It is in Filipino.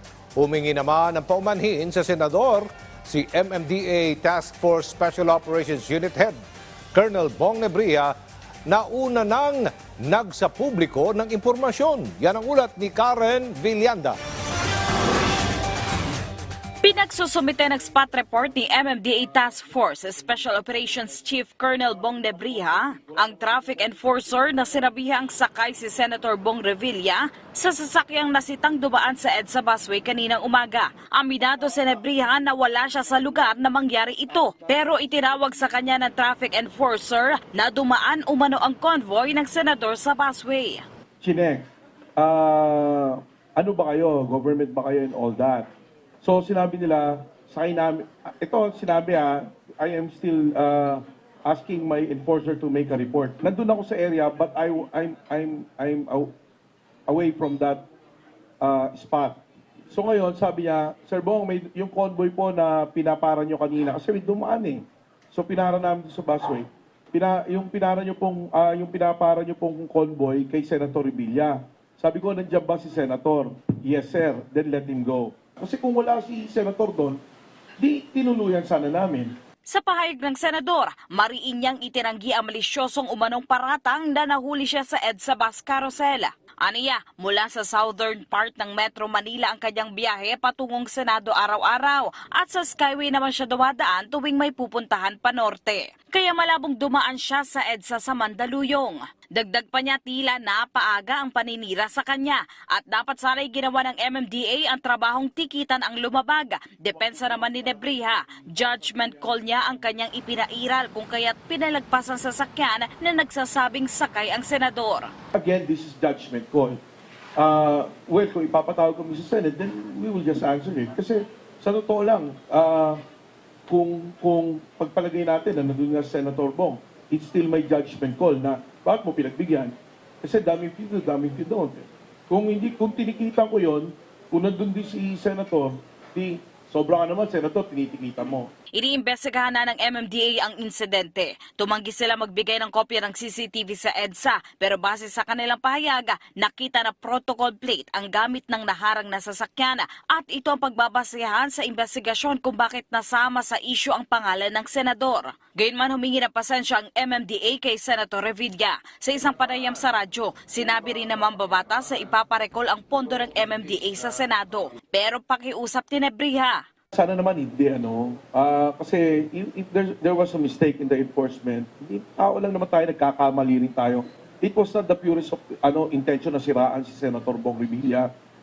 Humingi naman ng paumanhin sa Senador si MMDA Task Force Special Operations Unit Head Colonel Bong Nebria na una nang nagsa publiko ng impormasyon. Yan ang ulat ni Karen Villanda. Pinagsusumite ng spot report ni MMDA Task Force Special Operations Chief Colonel Bong Debriha ang traffic enforcer na sinabihang sakay si Senator Bong Revilla sa sasakyang nasitang dumaan sa EDSA busway kaninang umaga. Aminado si Debriha na wala siya sa lugar na mangyari ito pero itinawag sa kanya ng traffic enforcer na dumaan umano ang convoy ng senador sa busway. Chinek, ah, ano ba kayo? Government ba kayo and all that? So sinabi nila, sa namin, ah, ito sinabi ha, I am still ah, asking my enforcer to make a report. Nandun ako sa area but I, I'm, I'm, I'm aw- away from that ah, spot. So ngayon, sabi niya, Sir Bong, may, yung convoy po na pinapara nyo kanina, kasi may dumaan eh. So pinara namin sa busway. Pina, yung pinara nyo pong, ah, yung pinapara nyo pong convoy kay Senator Revilla. Sabi ko, nandiyan ba si Senator? Yes, sir. Then let him go. Kasi kung wala si Senator doon, di tinuluyan sana namin. Sa pahayag ng senador, mariin niyang itinanggi ang malisyosong umanong paratang na nahuli siya sa EDSA bus carousel. Aniya, mula sa southern part ng Metro Manila ang kanyang biyahe patungong Senado araw-araw at sa Skyway naman siya dumadaan tuwing may pupuntahan pa norte. Kaya malabong dumaan siya sa EDSA sa Mandaluyong. Dagdag pa niya tila napaaga ang paninira sa kanya at dapat sana'y ginawa ng MMDA ang trabahong tikitan ang lumabag. Depensa naman ni Nebriha, judgment call niya ang kanyang ipinairal kung kaya't pinalagpas ang sasakyan na nagsasabing sakay ang senador. Again, this is judgment call. Uh, well, kung ipapatawag kami sa Senate, then we will just answer it. Kasi sa totoo lang, ah, kung, kung pagpalagay natin na nandun nga Senator Bong, it's still my judgment call na bakit mo pinagbigyan? Kasi daming few do, daming few don't. Kung hindi, kung tinikita ko yon, kung nandun din si Senator, di sobra ka naman, Senator, tinitikita mo. Iniimbestigahan na ng MMDA ang insidente. Tumanggi sila magbigay ng kopya ng CCTV sa EDSA pero base sa kanilang pahayaga, nakita na protocol plate ang gamit ng naharang na sasakyan at ito ang pagbabasehan sa investigasyon kung bakit nasama sa isyu ang pangalan ng senador. Gayunman humingi ng pasensya ang MMDA kay Senator Revilla. Sa isang panayam sa radyo, sinabi rin naman babata sa ipaparekol ang pondo ng MMDA sa Senado. Pero pakiusap ni Nebriha. Sana naman hindi, ano. Ah, kasi if, there, there was a mistake in the enforcement, hindi, tao lang naman tayo, nagkakamali rin tayo. It was not the purest of ano, intention na siraan si Senator Bong Revilla.